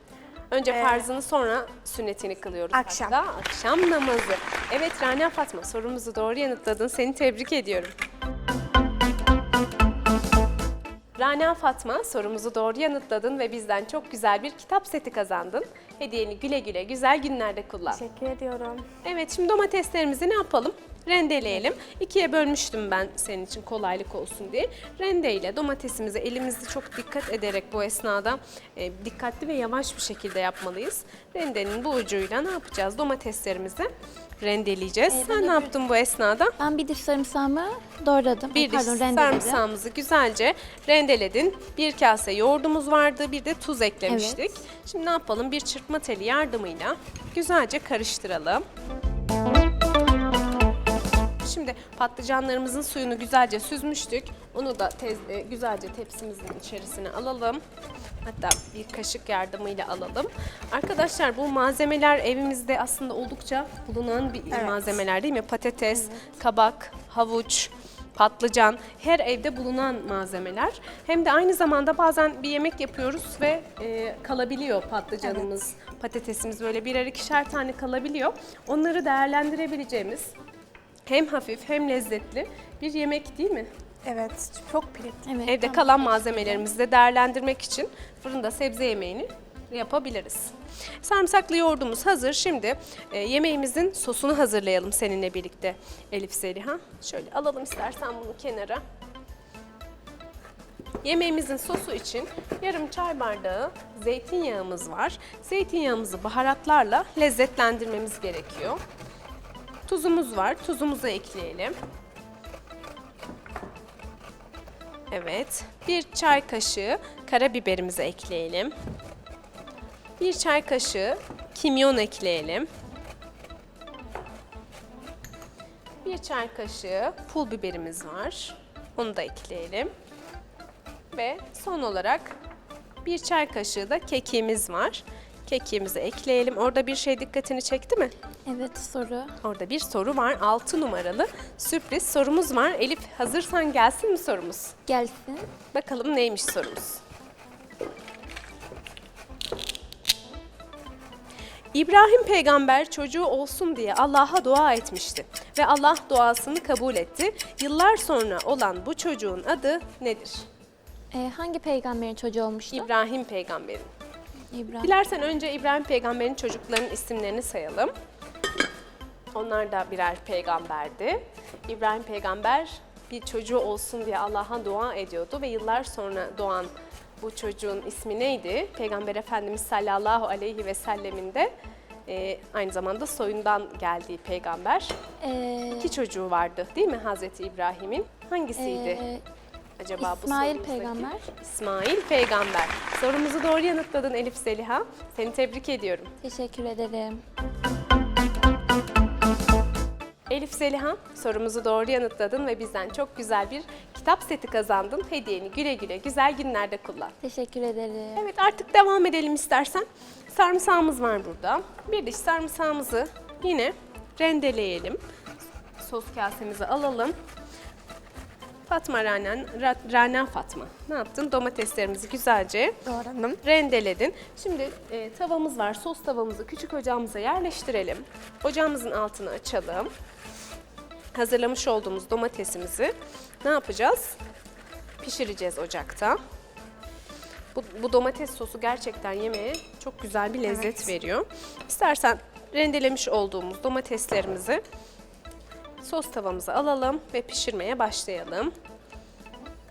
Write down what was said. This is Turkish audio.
Önce Ee, farzını sonra sünnetini kılıyoruz akşam. hatta. Akşam namazı. Evet Rana Fatma sorumuzu doğru yanıtladın. Seni tebrik ediyorum. Rana Fatma sorumuzu doğru yanıtladın ve bizden çok güzel bir kitap seti kazandın. Hediyeni güle güle güzel günlerde kullan. Teşekkür ediyorum. Evet şimdi domateslerimizi ne yapalım? Rendeleyelim. İkiye bölmüştüm ben senin için kolaylık olsun diye. Rende ile domatesimizi elimizi çok dikkat ederek bu esnada e, dikkatli ve yavaş bir şekilde yapmalıyız. Rendenin bu ucuyla ne yapacağız? Domateslerimizi rendeleyeceğiz. Ee, Sen ne yaptın bu esnada? Ben bir diş sarımsağımı doğradım. Bir diş Pardon, rendeledim. sarımsağımızı güzelce rendeledin. Bir kase yoğurdumuz vardı, bir de tuz eklemiştik. Evet. Şimdi ne yapalım? Bir çırpma teli yardımıyla güzelce karıştıralım. Şimdi patlıcanlarımızın suyunu güzelce süzmüştük. Onu da tez- e, güzelce tepsimizin içerisine alalım. Hatta bir kaşık yardımıyla alalım. Arkadaşlar bu malzemeler evimizde aslında oldukça bulunan bir Evet. malzemeler değil mi? Patates, kabak, havuç, patlıcan her evde bulunan malzemeler. Hem de aynı zamanda bazen bir yemek yapıyoruz ve e, kalabiliyor patlıcanımız, patatesimiz böyle birer ikişer tane kalabiliyor. Onları değerlendirebileceğimiz hem hafif hem lezzetli bir yemek değil mi? Evet, çok pratik. Evet, Evde kalan malzemelerimizi de değerlendirmek için fırında sebze yemeğini yapabiliriz. Sarımsaklı yoğurdumuz hazır. Şimdi e, yemeğimizin sosunu hazırlayalım seninle birlikte Elif Zeliha. Şöyle alalım istersen bunu kenara. Yemeğimizin sosu için yarım çay bardağı zeytinyağımız var. Zeytinyağımızı baharatlarla lezzetlendirmemiz gerekiyor. Tuzumuz var. Tuzumuzu ekleyelim. Evet. Bir çay kaşığı karabiberimizi ekleyelim. Bir çay kaşığı kimyon ekleyelim. Bir çay kaşığı pul biberimiz var. Onu da ekleyelim. Ve son olarak bir çay kaşığı da kekiğimiz var. Kekiğimizi ekleyelim. Orada bir şey dikkatini çekti mi? Evet soru. Orada bir soru var. 6 numaralı sürpriz sorumuz var. Elif hazırsan gelsin mi sorumuz? Gelsin. Bakalım neymiş sorumuz. İbrahim peygamber çocuğu olsun diye Allah'a dua etmişti ve Allah duasını kabul etti. Yıllar sonra olan bu çocuğun adı nedir? Ee, hangi peygamberin çocuğu olmuştu? İbrahim peygamberin. İbrahim. Dilersen önce İbrahim peygamberin çocuklarının isimlerini sayalım. Onlar da birer peygamberdi. İbrahim peygamber bir çocuğu olsun diye Allah'a dua ediyordu ve yıllar sonra doğan bu çocuğun ismi neydi? Peygamber Efendimiz sallallahu aleyhi ve sellemin de e, aynı zamanda soyundan geldiği peygamber. Ee, İki çocuğu vardı değil mi Hazreti İbrahim'in? Hangisiydi? ee, acaba bu İsmail sorumuzdaki? peygamber. İsmail peygamber. Sorumuzu doğru yanıtladın Elif Zeliha. Seni tebrik ediyorum. teşekkür ederim. Elif Zeliha sorumuzu doğru yanıtladın ve bizden çok güzel bir kitap seti kazandın. Hediyeni güle güle güzel günlerde kullan. Teşekkür ederim. Evet artık devam edelim istersen. Sarımsağımız var burada. Bir diş sarımsağımızı yine rendeleyelim. Sos kasemize alalım. Fatma Rana, Ra- Rana Fatma ne yaptın? Domateslerimizi güzelce Doğradım. rendeledin. Şimdi e, tavamız var. Sos tavamızı küçük ocağımıza yerleştirelim. Ocağımızın altını açalım. Hazırlamış olduğumuz domatesimizi ne yapacağız? Pişireceğiz ocakta. Bu, bu domates sosu gerçekten yemeğe çok güzel bir lezzet Evet. veriyor. İstersen rendelemiş olduğumuz domateslerimizi sos tavamıza alalım ve pişirmeye başlayalım.